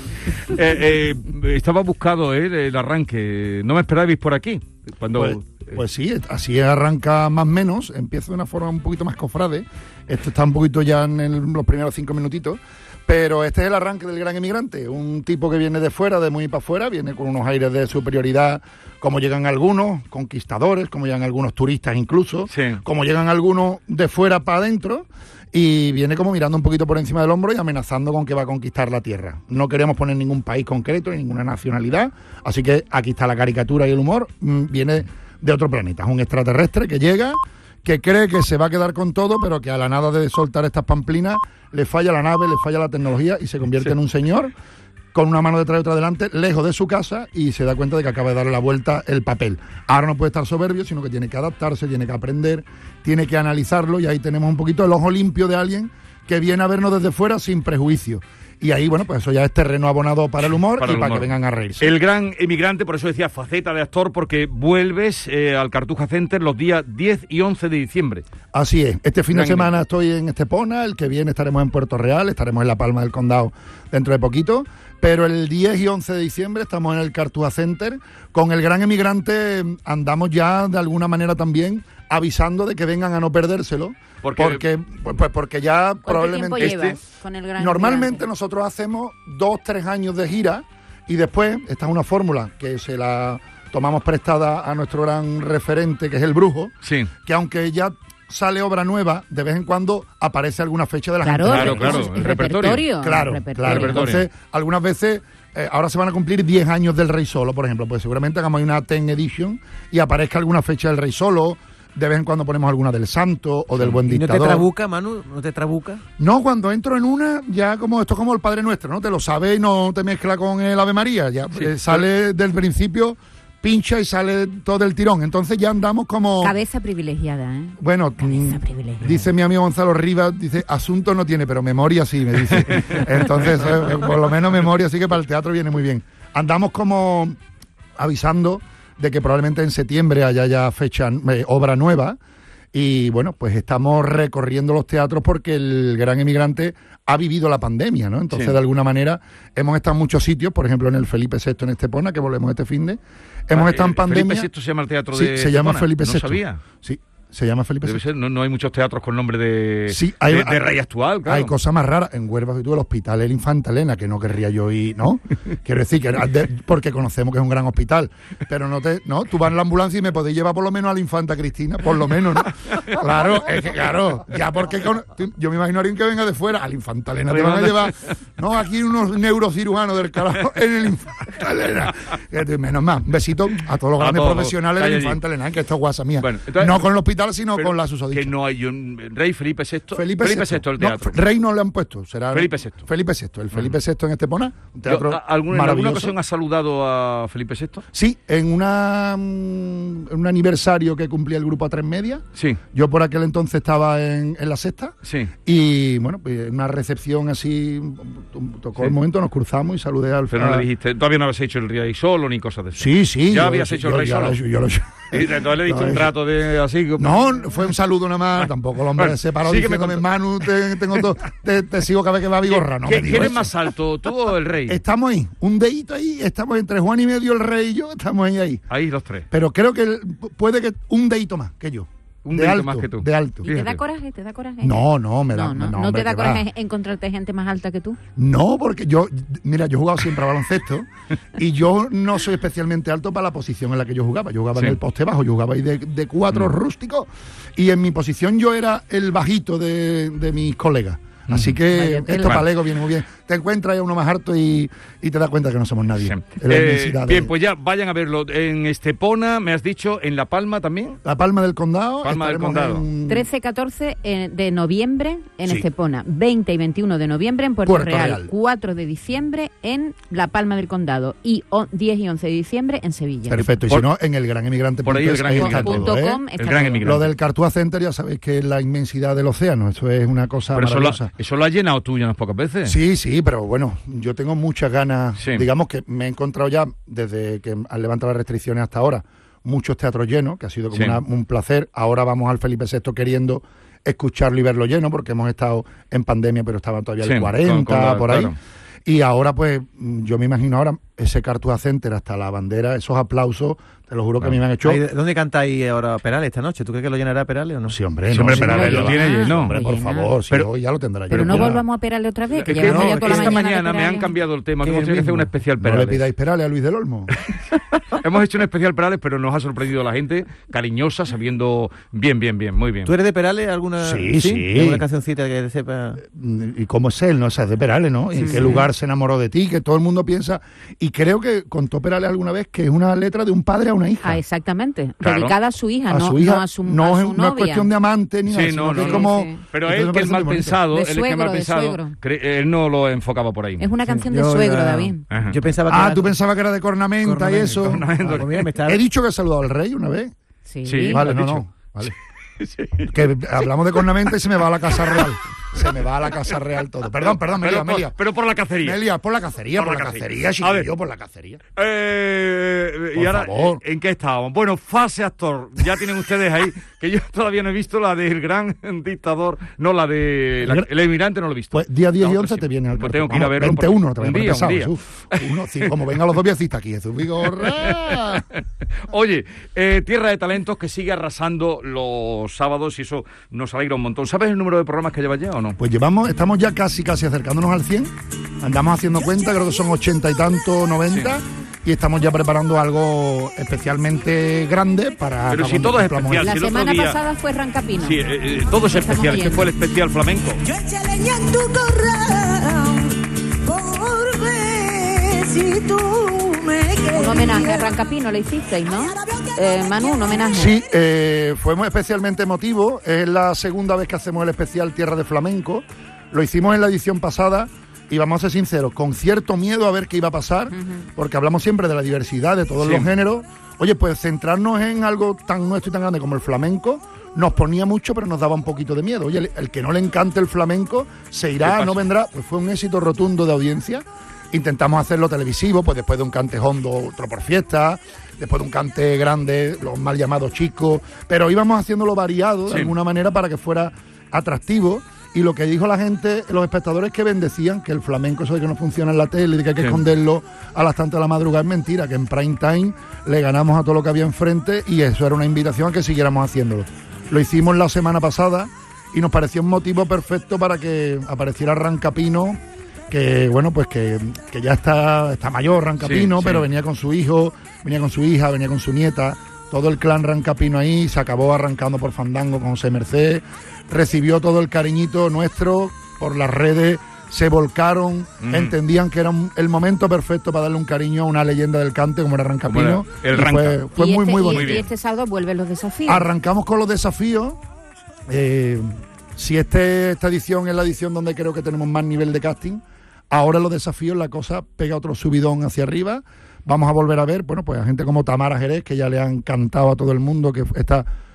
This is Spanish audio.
eh, eh, estaba buscado eh, el arranque. No me esperabais por aquí. Cuando, Pues, pues sí, así arranca más menos, empieza de una forma un poquito más cofrade. Este está un poquito ya en el- los primeros cinco minutitos. Pero este es el arranque del gran emigrante, un tipo que viene de fuera, de muy para afuera, viene con unos aires de superioridad, como llegan algunos, conquistadores, como llegan algunos turistas incluso, Sí. como llegan algunos de fuera para adentro, y viene como mirando un poquito por encima del hombro y amenazando con que va a conquistar la tierra. No queremos poner ningún país concreto, ni ninguna nacionalidad, así que aquí está la caricatura y el humor, mm, viene de otro planeta, es un extraterrestre que llega, que cree que se va a quedar con todo, pero que a la nada de soltar estas pamplinas le falla la nave, le falla la tecnología y se convierte en un señor con una mano detrás y otra delante, lejos de su casa y se da cuenta de que acaba de darle la vuelta el papel. Ahora no puede estar soberbio, sino que tiene que adaptarse, tiene que aprender, tiene que analizarlo y ahí tenemos un poquito el ojo limpio de alguien que viene a vernos desde fuera sin prejuicio. Y ahí, bueno, pues eso ya es terreno abonado para el humor Para y el para humor. que vengan a reírse. El gran emigrante, por eso decía faceta de actor, porque vuelves eh, al Cartuja Center los días 10 y 11 de diciembre. Así es. Este fin de Gran semana estoy en Estepona, el que viene estaremos en Puerto Real, estaremos en La Palma del Condado dentro de poquito, pero el 10 y 11 de diciembre estamos en el Cartuja Center. Con el gran emigrante eh, andamos ya de alguna manera también avisando de que vengan a no perdérselo, Porque- porque, pues, pues porque ¿Cuánto ya tiempo probablemente... este, llevas este con el gran Normalmente Emigrante? nosotros hacemos dos, tres años de gira y después, esta es una fórmula que se la tomamos prestada a nuestro gran referente, que es el brujo, Sí. que aunque ya sale obra nueva, de vez en cuando aparece alguna fecha de la Claro, gente. Claro, el- claro, el el repertorio. repertorio. Claro, el claro. repertorio. Entonces, algunas veces, eh, ahora se van a cumplir 10 años del Rey Solo, por ejemplo, pues seguramente hagamos una 10 edition y aparezca alguna fecha del Rey Solo, de vez en cuando ponemos alguna del Santo o del Buen ¿Y no te Dictador. trabuca, Manu? ¿No te trabuca? No, cuando entro en una, ya como esto es como el Padre Nuestro, ¿no? Te lo sabe y no te mezcla con el Ave María. Ya eh, sale del principio, pincha y sale todo del tirón. Entonces ya andamos como. Cabeza privilegiada, ¿eh? Bueno, Cabeza mm, privilegiada. dice mi amigo Gonzalo Rivas, dice, asunto no tiene, pero memoria sí, me dice. Entonces, eh, eh, por lo menos memoria sí que para el teatro viene muy bien. Andamos como avisando de que probablemente en septiembre haya ya fecha, eh, obra nueva. Y bueno, pues estamos recorriendo los teatros porque el gran emigrante ha vivido la pandemia, ¿no? Entonces, Sí. de alguna manera, hemos estado en muchos sitios, por ejemplo, en el Felipe VI en Estepona, que volvemos este fin de. Hemos Ah, estado en eh, Felipe pandemia. VI se llama el teatro sí, de se llama Estepona. Felipe No VI. sabía. Sí, se llama Felipe Debe VI. ser, no, no hay muchos teatros con nombre de, Sí, hay- de, de hay- rey actual, claro. Hay cosas más raras. En Huelva fui tú el hospital El Infanta Elena, que no querría yo ir, ¿no? Quiero decir, que de- porque conocemos que es un gran hospital. Pero no te, no, tú vas en la ambulancia y me podéis llevar por lo menos a la infanta Cristina, por lo menos, ¿no? Claro, es que claro, ya porque con- tú- yo me imagino a alguien que venga de fuera, al infanta Elena te van a llevar. No, aquí unos neurocirujanos del carajo en el infanta Elena. Que tú- Menos más, un besito a todos los A grandes todos, profesionales calla del allí. infanta Elena, que esto es guasa mía. Bueno, entonces- no con el hospital, sino Pero con la Que susodicha. no hay un rey Felipe VI. Felipe, VI el No, teatro. rey no le han puesto. Será Felipe VI. Felipe VI. El Felipe VI en Estepona. Yo, Un teatro ¿a- ¿alguna, ¿En alguna maravilloso. ocasión has saludado a Felipe VI? Sí, en una, mm, en un aniversario que cumplía el grupo a tres media. Sí, Yo por aquel entonces estaba en, en la sexta. sí. Y bueno, pues en una recepción así, mm, tocó Sí. el momento, nos cruzamos y saludé al Pero no a- le dijiste, todavía no habías hecho el rey solo ni cosas de eso. Ah. Sí, sí. Ya yo- habías hecho el yo- rey ya lo solo. he hecho, yo lo he hecho. Y entonces le diste un trato de así. como- No, fue un saludo nada más. Tampoco el hombre Bueno, se paró sígueme diciéndome, Manu, te, tengo todo- te, te sigo cada vez que va a Vigorra. No, ¿Qué- me digo ¿Quién es eso. Este. más alto, tú o el rey? Estamos ahí, un dedito ahí, estamos entre Juan y medio, el rey y yo, estamos ahí ahí. Ahí los tres. Pero creo que el- puede que un dedito más que yo. Un de dedito alto, más que tú. De alto. ¿Y te Fíjate. da coraje? ¿Te da coraje? No, no, me da. No, no, no, no hombre, te da que va. coraje encontrarte gente más alta que tú. No, porque yo, mira, yo he jugado siempre a baloncesto y yo no soy especialmente alto para la posición en la que yo jugaba. Yo jugaba Sí. Mm. en el poste bajo, yo jugaba ahí de, de cuatro rústico y en mi posición yo era el bajito de, de mis colegas. Mm. Así que Vaya tela. esto palego viene muy bien. Te encuentras ahí a uno más harto y, y te das cuenta que no somos nadie. Sí. Es la Eh, inmensidad de- bien, pues ya vayan a verlo en Estepona, me has dicho, en La Palma también. La Palma del Condado. Palma del estaremos Condado. en 13 y 14 en- eh, de noviembre en Sí. Estepona, 20 y 21 de noviembre en Puerto, Puerto Real, Real. 4 de diciembre en La Palma del Condado y o- 10 y 11 de diciembre en Sevilla. Perfecto. Y Por- si no, en el gran emigrante. Por ahí el gran está emigrante. todo, ¿eh? Com El está gran todo. emigrante. Lo del Cartuja Center ya sabéis que es la inmensidad del océano. Eso es una cosa Pero eso lo, maravillosa. eso lo has llenado tú ya unas pocas veces. Sí, sí, pero bueno, yo tengo muchas ganas. Sí. Digamos que me he encontrado ya, desde que han levantado las restricciones hasta ahora, muchos teatros llenos, que ha sido como Sí. una- un placer. Ahora vamos al Felipe VI queriendo escucharlo y verlo lleno, porque hemos estado en pandemia, pero estaba todavía Sí, el con- 40, con la- por ahí. claro. Y ahora, pues, mm, yo me imagino ahora ese Cartuja Center hasta la bandera, esos aplausos, te lo juro que a mí me han hecho. Ahí, ¿Dónde cantáis ahora Perales esta noche? ¿Tú crees que lo llenará Perales o no? Sí, hombre, Sí, no, hombre, sí, pero a no, ver, lo yo- ¿eh? tiene lleno. lleno. Hombre, por favor, si Pero- hoy ya lo tendrá yo. ah, Pero no Ya. volvamos a Perales otra vez, que, Es que llevamos no, ya es toda que la esta mañana mañana me han Perales. cambiado el tema. Qué Hemos tenido que hacer un bien. especial No le Perales. pidáis perales a Luis del Olmo. Hemos hecho un especial Perales, pero nos ha sorprendido la gente, cariñosa, sabiendo bien, bien, bien, muy bien. ¿Tú eres de Perales? ¿Alguna, Sí, sí. ¿Alguna cancioncita que te sepa? mm, ¿Y cómo es él? ¿No? O sea, es de Perales, ¿no? ¿En qué lugar se enamoró de ti? Que todo el mundo piensa. Y creo que contó Perales alguna vez que es una letra de un padre a una hija. Ah, exactamente. Claro. Dedicada a su hija, a no, su hija. no a su, no, a es, su no es novia. cuestión de amante ni Sí, nada. no, sino que no, es no. como. Sí, sí. Pero Entonces él, me que es parece muy mal bonito. pensado, De él que es mal suegro, de pensado, suegro. cre- él no lo enfocaba por ahí. Es una canción de Yo suegro, era- David. Ajá. Yo pensaba que Ah, era- tú pensabas que era de cornamenta y Cornamenta, eso. cornamenta. Ah, Pues mira, me está- He dicho que he saludado al rey una vez. Sí. Sí. Vale, ¿Lo no, has no. dicho? Vale. Que hablamos de cornamenta y se me va a la casa real. Se me va a la casa real todo. Perdón, perdón, me pero, Melia, por, Melia. pero por la cacería. Melia, por la cacería, por, la cacería, A chiquillo, ver. por la cacería. Eh, y Por ahora, favor. ¿en qué estábamos? Bueno, fase actor, ya tienen ustedes ahí, que yo todavía no he visto la del gran dictador, no la de la- El gran- el emigrante, no lo he visto. Pues día 10 y No, 11 sí. te viene al Pues cartel. tengo que ir Vamos, a verlo. 21 porque- te un día, un día. como venga los dos viecitas aquí, Jesús Vigorra. Oye, eh, Tierra de Talentos que sigue arrasando los sábados y eso nos alegra un montón. ¿Sabes el número de programas que lleva ya o no? Pues llevamos, estamos ya casi, casi acercándonos al 100. Andamos haciendo cuenta, creo que son 80 y tanto, 90. Y estamos ya preparando algo especialmente grande para. Pero si cuando todo es cumplamos el especial. La Si el otro semana día- pasada fue Rancapino. Sí, eh, eh, todo es Estamos especial, este oyendo. fue el especial flamenco. Yo eché leña en tu corral por ver si tú me querías. Un homenaje a Rancapino le hicisteis, ¿no? Eh, Manu, un homenaje. Sí, eh, fue muy especialmente emotivo. Es la segunda vez que hacemos el especial Tierra de Flamenco. Lo hicimos en la edición pasada y vamos a ser sinceros, con cierto miedo a ver qué iba a pasar, porque hablamos siempre de la diversidad de todos los Siempre. géneros. Oye, pues centrarnos en algo tan nuestro y tan grande como el flamenco nos ponía mucho, pero nos daba un poquito de miedo. Oye, el, el que no le encante el flamenco se irá, pasa? no vendrá. Pues fue un éxito rotundo de audiencia. Intentamos hacerlo televisivo, pues después de un cante hondo, otro por fiesta, después de un cante grande, los mal llamados chicos, pero íbamos haciéndolo variado de Sí. alguna manera para que fuera atractivo. Y lo que dijo la gente, los espectadores que bendecían que el flamenco, eso de que no funciona en la tele, de que hay que Sí. esconderlo a las tantas de la madrugada, es mentira, que en prime time le ganamos a todo lo que había enfrente y eso era una invitación a que siguiéramos haciéndolo. Lo hicimos la semana pasada y nos pareció un motivo perfecto para que apareciera Rancapino, que bueno, pues que, que ya está, está mayor Rancapino, Sí, sí. pero venía con su hijo, venía con su hija, venía con su nieta, todo el clan Rancapino ahí, se acabó arrancando por Fandango con José Merced, recibió todo el cariñito nuestro por las redes, se volcaron, Mm. entendían que era un- el momento perfecto para darle un cariño a una leyenda del cante como era Rancapino. Como era el y fue Ranca. fue Y muy, este- muy y- bonito. Y este sábado vuelven los desafíos. Arrancamos con los desafíos. Eh, si este, esta edición es la edición donde creo que tenemos más nivel de casting, ahora los desafíos, la cosa pega otro subidón hacia arriba. Vamos a volver a ver, bueno, pues a gente como Tamara Jerez, que ya le han cantado a todo el mundo, que esta